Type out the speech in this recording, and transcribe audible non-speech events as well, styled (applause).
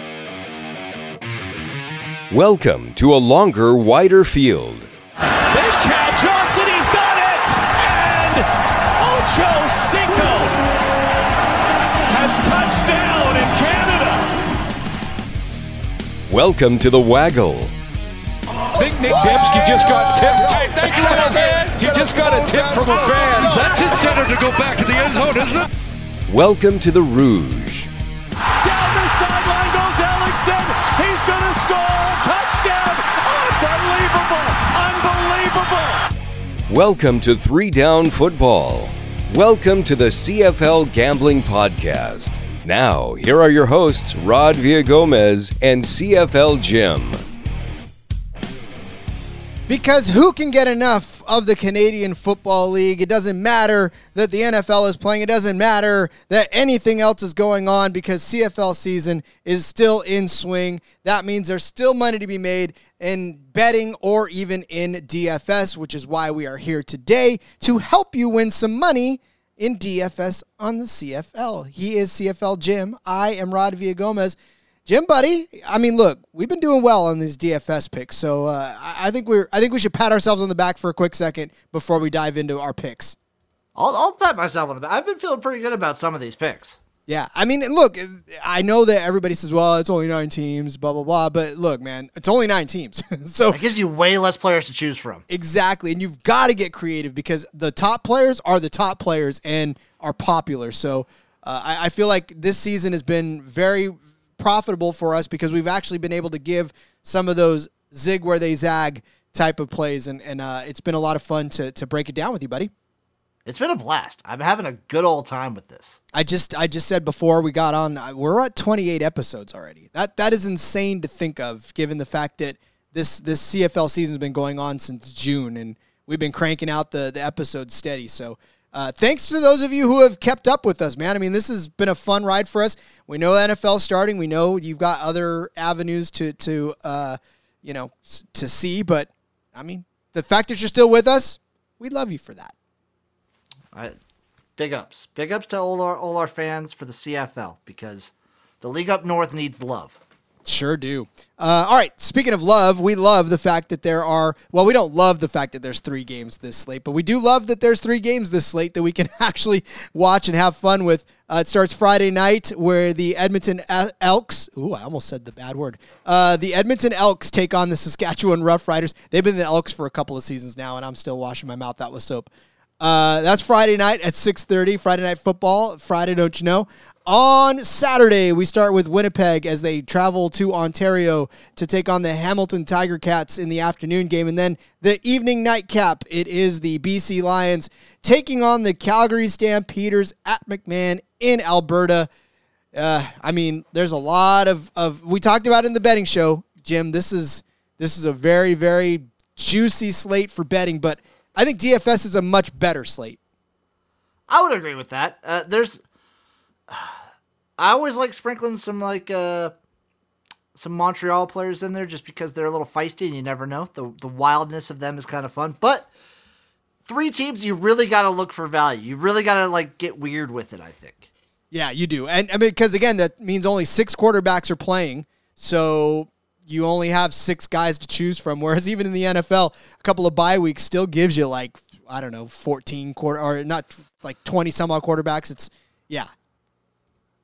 Welcome to a longer, wider field. There's Chad Johnson. He's got it. And Welcome to the Waggle. I think Nick Demski just got tipped. Hey, thanks for the fan. He just got a tip from a fan. That's incentive to go back to the end zone, isn't it? Welcome to the Rouge. Down the sideline goes Ellingson. He's going to score. Touchdown. Unbelievable. Unbelievable. Welcome to Three Down Football. Welcome to the CFL Gambling Podcast. Now, here are your hosts, Rod Villagomez and CFL Jim. Because who can get enough of the Canadian Football League? It doesn't matter that the NFL is playing. It doesn't matter that anything else is going on because CFL season is still in swing. That means there's still money to be made in betting or even in DFS, which is why we are here today to help you win some money in DFS on the CFL. He is CFL Jim. I am Rod Villagomez. Jim, buddy. I mean, look, we've been doing well on these DFS picks, so uh, I I think we're. I think we should pat ourselves on the back for a quick second before we dive into our picks. I'll, I'll pat myself on the back. I've been feeling pretty good about some of these picks. Yeah, I mean, look, I know that everybody says, "Well, it's only nine teams," blah blah blah. But look, man, it's only nine teams, (laughs) so It gives you way less players to choose from. Exactly. And you've got to get creative because the top players are the top players and are popular. So uh, I, I feel like this season has been very profitable for us because we've actually been able to give some of those zig where they zag type of plays. And, and uh, it's been a lot of fun to, to break it down with you, buddy. It's been a blast. I'm having a good old time with this. I just I just said before we got on we're at 28 episodes already. That that is insane to think of given the fact that this this CFL season's been going on since June and we've been cranking out the the episodes steady. So uh, thanks to those of you who have kept up with us, man. I mean, this has been a fun ride for us. We know NFL starting. We know you've got other avenues to to uh, you know to see, but I mean, the fact that you're still with us, we love you for that. I, big ups. Big ups to all our, all our fans for the CFL because the league up north needs love. Sure do. Uh, all right. Speaking of love, we love the fact that there are. Well, we don't love the fact that there's three games this slate, but we do love that there's three games this slate that we can (laughs) actually watch and have fun with. Uh, it starts Friday night, where the Edmonton Elks. Ooh, I almost said the bad word. Uh, the Edmonton Elks take on the Saskatchewan Roughriders. They've been the Elks for a couple of seasons now, and I'm still washing my mouth out with soap. Uh, that's Friday night at 6:30. Friday night football. Friday, don't you know? On Saturday, we start with Winnipeg as they travel to Ontario to take on the Hamilton Tiger Cats in the afternoon game, and then the evening nightcap. It is the BC Lions taking on the Calgary Stampeders at McMahon in Alberta. Uh, I mean, there's a lot of, of we talked about in the betting show, Jim. This is this is a very very juicy slate for betting, but I think DFS is a much better slate. I would agree with that. Uh, there's, I always like sprinkling some like uh, some Montreal players in there just because they're a little feisty and you never know. The the wildness of them is kind of fun. But three teams, you really got to look for value. You really got to like get weird with it. I think. Yeah, you do. And I mean, because again, that means only six quarterbacks are playing. So you only have six guys to choose from. Whereas even in the NFL, a couple of bye weeks still gives you like, I don't know, 14 quarter or not like 20 some odd quarterbacks. It's, yeah.